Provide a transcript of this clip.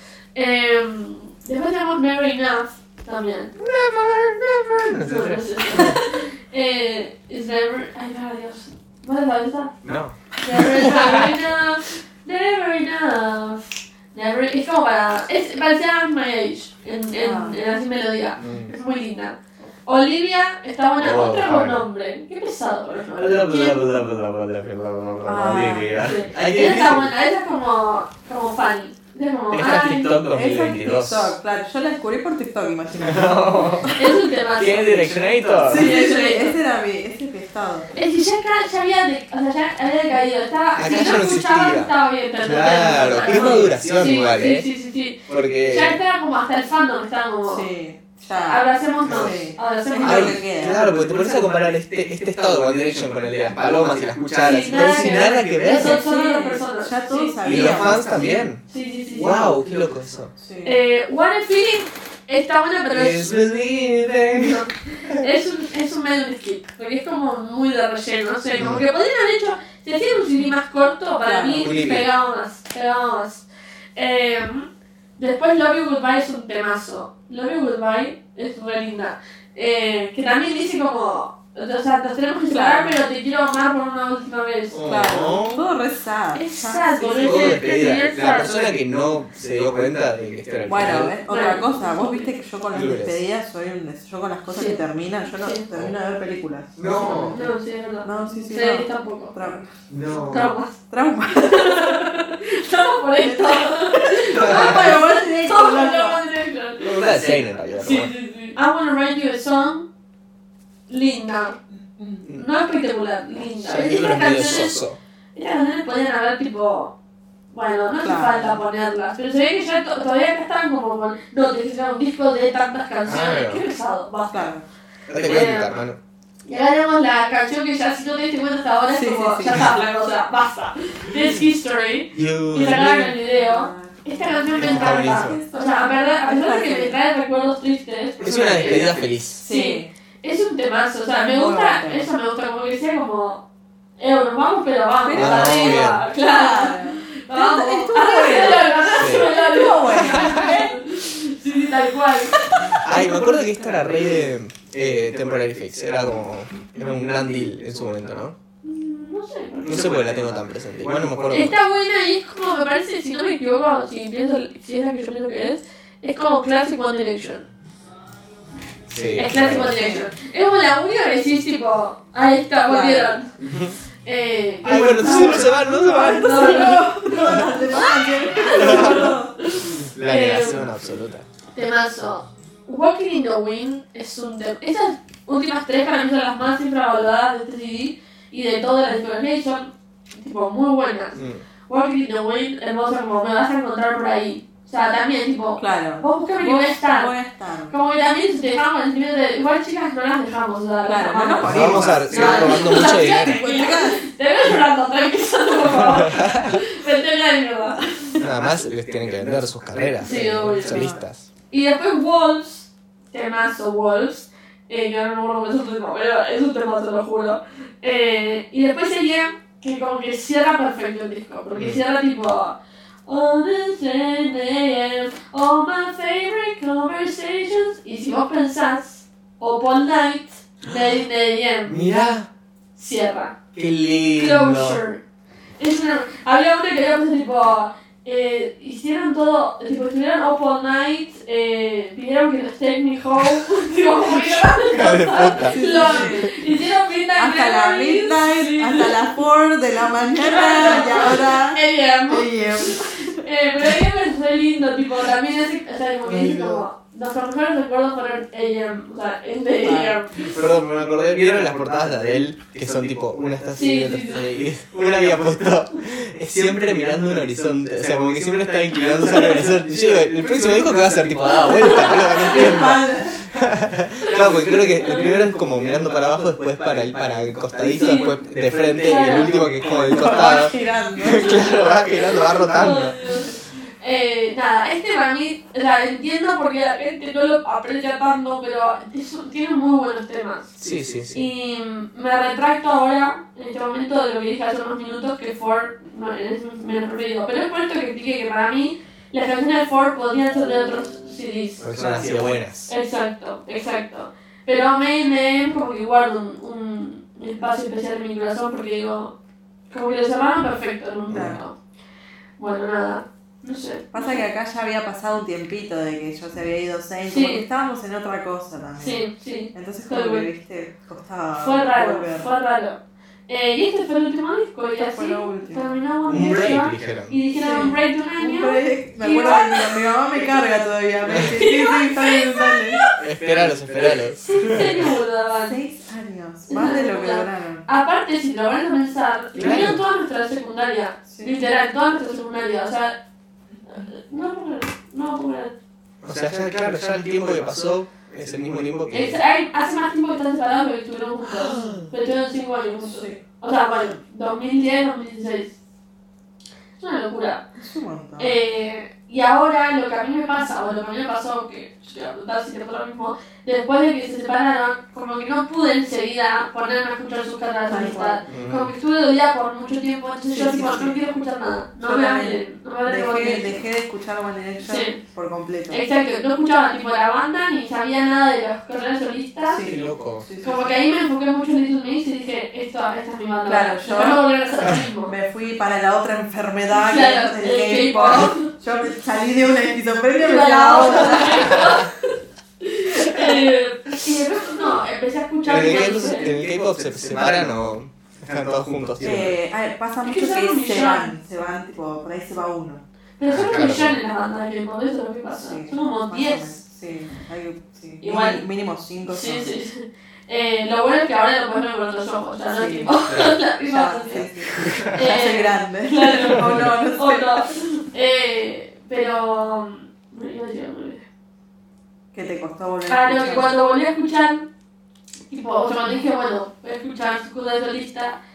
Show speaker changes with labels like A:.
A: Em, después tenemos Never Enough también.
B: No sé, no sé.
A: eh, is never. Ay, para Dios. ¿Vos la sabés esa?
B: No.
A: Never is never enough. Never enough. Never. Es como para. Es parecía My Age. En, en,
C: Ah.
A: en así melodía.
B: Mm.
A: Es muy linda. Olivia está buena.
B: Oh,
A: Otra con
B: Harry.
A: nombre. Qué pesado con los
B: Bla, bla, bla,
A: nombres.
B: bla, bla, bla, bla, bla, bla, bla,
C: Ah,
B: Olivia.
A: Sí.
B: Ay, qué
A: Ella está
B: difícil.
A: buena. Ella es como. Como fan. Ella es como.
B: Esta es
A: ay,
B: TikTok
C: esa es
B: 2022.
C: TikTok. Claro, yo la descubrí por TikTok, imagínate.
A: es un tema.
B: ¿Qué Directionator?
C: Sí, sí, sí, ese era mi, ese es mi estado.
A: Es que ya, acá- ya había, de- o sea, ya había decaído, estaba,
B: Acá
A: si
B: ya
A: no
B: no
A: escuchabas
B: existía.
A: estaba bien, pero no
B: Claro,
A: era-
B: qué maduración
A: sí,
B: igual,
A: sí,
B: eh.
A: Sí, sí, sí, ya
B: Porque.
A: estaba como hasta el fandom, estaba como,
C: Sí, ya.
A: abracémonos,
C: Sí.
A: abracémonos.
C: Ay,
A: Sí,
B: Claro, porque te pones a comparar este, este estado de One Direction con el de las palomas y las cucharas.
A: Sí,
B: no
A: nada
B: dice
A: que
B: nada
A: ver.
B: que
A: Eso
B: ver.
A: es solo las personas.
C: Ya
A: Sí.
C: todos
B: Y
C: sabían.
B: los fans también.
A: sí, sí, sí.
B: ¡Wow! ¡Qué loco eso!
C: Sí.
A: Eh, What a Feeling está buena, pero
B: It's
A: es,
B: believing.
A: no, es, un, es un medio un skip, porque es como muy de relleno, no sé, como que podrían haber hecho, si hacían un CD más corto, para
C: Claro,
A: mí
B: un libro.
A: pegaba más, pegaba más. Eh, después Love You Goodbye es un temazo, Love You Goodbye es re linda, Eh, que también dice como, o sea, nos tenemos que separar,
C: Claro.
A: pero te quiero amar por una última vez.
C: Claro.
B: Oh.
C: Todo re sad.
A: Es
C: Ya,
A: sad,
C: sí.
A: boludo.
B: Todo despedida. La persona que no se dio cuenta de que este era el
C: Bueno,
B: final.
C: ¿ves? otra cosa, vos viste que yo con las
B: Libres.
C: despedidas soy un des- yo con las cosas
A: Sí.
C: que terminan, yo no
A: Sí.
C: termino de ver películas.
B: No.
A: No, sí, es verdad.
C: No, sí, sí,
A: Sí,
C: no.
A: tampoco.
C: Trauma.
B: No.
A: Traumas.
C: Trauma.
A: Traumas por esto.
C: Trauma, igual tenía que
A: Todos los
C: hablarlo.
A: traumas de Taylor.
B: Una de Zayn en realidad.
A: Sí,
B: ¿no?
A: sí, sí. I wanna write you a song. Linda. No espectacular, linda.
B: Ya el título es medio
A: Estas canciones,
B: soso.
A: estas canciones podían haber tipo Bueno, no hace
C: Claro.
A: falta ponerlas, pero se ve que ya to- todavía acá están como con. No, tienes que sacar un disco de tantas canciones.
B: Claro.
A: Qué pesado, basta.
C: Ah, Claro.
B: Date cuenta, hermano.
A: Y acá tenemos la canción que ya si no te diste cuenta hasta ahora
C: Sí,
A: es como.
C: sí, sí.
A: Ya está, la cosa, basta. Es history.
B: You
A: Y sacaron el video.
C: Ah,
A: Esta canción me
B: Está
A: encanta.
C: buenísimo.
A: O sea, a, verdad, a pesar de que me trae recuerdos tristes.
B: Es una despedida feliz.
A: Sí. Es un temazo, o sea, me gusta, eso me gusta, como que sea como, eh, nos vamos, pero vamos,
C: Pero
A: para
B: vamos
A: arriba, claro, vamos, Ah,
C: Estuvo
A: arriba,
B: Sí.
A: arriba, sí, sí, tal cual,
B: Ay, me acuerdo que esta era re de eh, Temporary Fix. Era como. Era un gran deal en su momento, ¿no?
A: Mm, no sé,
B: No sé por qué la tengo tan presente. Igual no me acuerdo.
A: Está buena y es como, me parece, si no me equivoco, si pienso, si es la que yo pienso que es, es como Classic One Direction.
B: Sí.
A: Es Classic One Direction. Es como la única que decís, tipo, ahí está,
C: Claro.
A: volvieron. Eh,
B: Ay, bueno, entonces no se van, no se van.
A: no, no, Eh,
B: La negación absoluta.
A: Temazo. Walking in the Wind es un tema. Esas últimas tres para mí son las más siempre valoradas de este CD y de toda la discografía y son tipo muy buenas.
B: Mm.
A: Walking in the Wind, hermosa, como me vas a encontrar por ahí. O sea, también tipo,
C: Claro.
A: vos buscame que voy a estar.
C: Voy a estar.
A: Como que también te dejamos el sentimiento de, igual chicas no las dejamos, o sea, las
C: Claro,
A: amamos.
C: no nos
B: Nos vamos a seguir
A: No,
B: robando
A: no,
B: mucho
A: no,
B: dinero.
A: Te veo llorando, tranquilo, por favor. Vete la mierda.
B: Nada más les tienen que vender sus carreras. eh,
A: Sí, obvio.
B: Solistas.
A: Y después Wolves, temazo Wolves, eh, que ahora no me acuerdo cómo es un tema, pero es un temazo, lo juro. Eh, y después sería que como que cierra perfecto el disco, porque
B: Mm.
A: cierra tipo... On the 10 a.m., all my favorite conversations. Y si vos pensás, up all night, 9 a.m.,
B: Mirá,
A: cierra.
B: qué lindo.
A: Closure. Es una, había una que había puesto tipo. Eh, hicieron todo. Tipo, estuvieron up all night. Eh, pidieron que los take me home. tipo, como que
B: Hija de puta.
A: Lol. Hicieron midnight
C: Hasta la
A: memories. Sí.
C: midnight, hasta las 4 de la mañana y ahora.
A: AM.
C: Oye,
A: Em, Eh, pero AM es re lindo. Tipo, también es. O sea, como que dice como. Nuestros mejores recuerdos fueron AM. O sea, es de em, AM.
B: Perdón, me acordé. ¿Vieron las portadas de Adele? Que son tipo, una está así,
A: Sí,
B: otra
A: sí,
B: está así. Una había puesto es siempre mirando un horizonte. O sea, como que siempre está inclinándose al horizonte. Y yo digo, el próximo disco que va a ser tipo, ah, da vuelta, boludo, no
C: qué
B: entiendo.
C: padre.
B: Claro, porque creo que el primero es como mirando para abajo, después para el, para el costadito,
A: Sí.
B: después de frente, y el último que es como del
C: Va
B: costado.
C: girando.
B: claro, va girando, va
A: Oh,
B: rotando.
A: Dios. Eh, nada, este para mí, o sea, entiendo porque la gente no lo aprecia tanto, pero es un- tiene muy buenos temas.
B: Sí, sí, sí.
A: Y mm, me retracto ahora, en este momento, de lo que dije hace unos minutos, que Ford no, es menos ruido. Pero es por esto que expliqué que para mí las canciones de Ford podrían ser de otros CDs.
B: Porque son así de buenas.
A: Exacto, exacto. Pero me, me como que guardo un, un espacio especial en mi corazón porque digo, como que lo cerraron perfecto en un punto. Bueno, nada, no sé.
C: Pasa que acá ya había pasado un tiempito de que yo se había ido Zane,
A: Sí.
C: como que estábamos en otra cosa también.
A: Sí, sí.
C: Entonces como que, viste, costaba
A: Fue raro,
C: volver.
A: fue raro. Eh, y este fue el último disco y
C: Este fue
A: así
C: lo último.
A: terminamos
B: Un break,
A: Amnesia
B: dijeron.
A: y dijeron
C: Sí.
A: un break de un
C: Un
A: año.
C: break, Me
A: Y
C: acuerdo
A: va-
C: que mi, mi mamá me carga todavía, me dice, sí, sí, sale, sale.
B: Esperalos, esperalos.
A: Sí, sé que boludaban.
C: Seis años, más de lo que lograron.
A: Aparte, si lo van a pensar,
B: Claro.
A: vinieron toda nuestra secundaria.
C: Sí.
A: Literal, toda nuestra secundaria. O sea, no lo puedo creer, no lo puedo creer.
B: O sea, ya, claro, ya el tiempo que pasó es el mismo tiempo
A: Es-
B: que.
A: hay- hace más tiempo que están separados pero que estuvieron juntos. Pero estuvieron 5 años juntos. O sea, bueno, 2010, 2016. Es una locura.
C: Es un montón.
A: Eh, y ahora lo que a mí me pasa, o lo que a mí me pasó, que yo te voy a preguntar si te pasó lo mismo, después de que se separaron, como que no pude enseguida ponerme a escuchar sus cartas de amistad. Como que estuve dolida por mucho tiempo, entonces yo
C: Sí,
A: tipo,
C: sí, sí.
A: no quiero escuchar nada. No
C: Yo
A: me
C: también.
A: hablen, no me hablen de
C: Dejé,
A: One
C: dejé de escuchar One Direction
A: Sí.
C: por completo.
A: Exacto, no escuchaba tipo la banda ni sabía nada de las carreras solistas.
B: Qué loco.
C: Sí, sí,
A: Como que ahí me enfoqué mucho en Little Mix y dije, esto, esta es mi banda.
C: Claro,
A: yo
C: yo-
A: no voy a volver a hacer lo mismo.
C: Me fui para la otra enfermedad
A: Claro,
C: que es
A: el
C: el
A: K-pop.
C: K-pop. Yo me salí de una esquizofrenia y me
A: Para
C: fui a
A: la
C: la otra.
A: Eh, y después, no, empecé a
B: ¿En
A: escuchar.
B: el
A: y
B: K-pop-
A: dije,
B: en el K-pop se separan o están todos juntos siempre?
C: Eh, a ver, pasa
A: Es que
C: mucho que,
A: son un
C: se
A: millón.
C: van, se van, tipo, por ahí se va uno.
A: Pero son
B: Claro.
A: un millón en las bandas de K-pop, eso es lo que pasa.
C: Sí,
A: Son como
C: más o menos.
A: 10.
C: Sí, hay, sí.
A: Igual.
C: Mínimo 5
A: Sí, sí. Eh, lo bueno es que ahora lo puedes ver con los ojos, ya no es
C: Sí.
A: tipo la misma
C: Ya,
A: sensación.
C: sí, sí.
A: Eh,
C: Ya soy grande.
A: Claro,
C: O no, no sé.
A: o oh, no. Eh, pero. bueno, iba a decir algo, me olvidé.
C: Que te costó volver a
A: Ah, no, que
C: escuchar.
A: cuando volví a escuchar, tipo, o sea, cuando dije, bueno, voy a escuchar sus cosas de solista,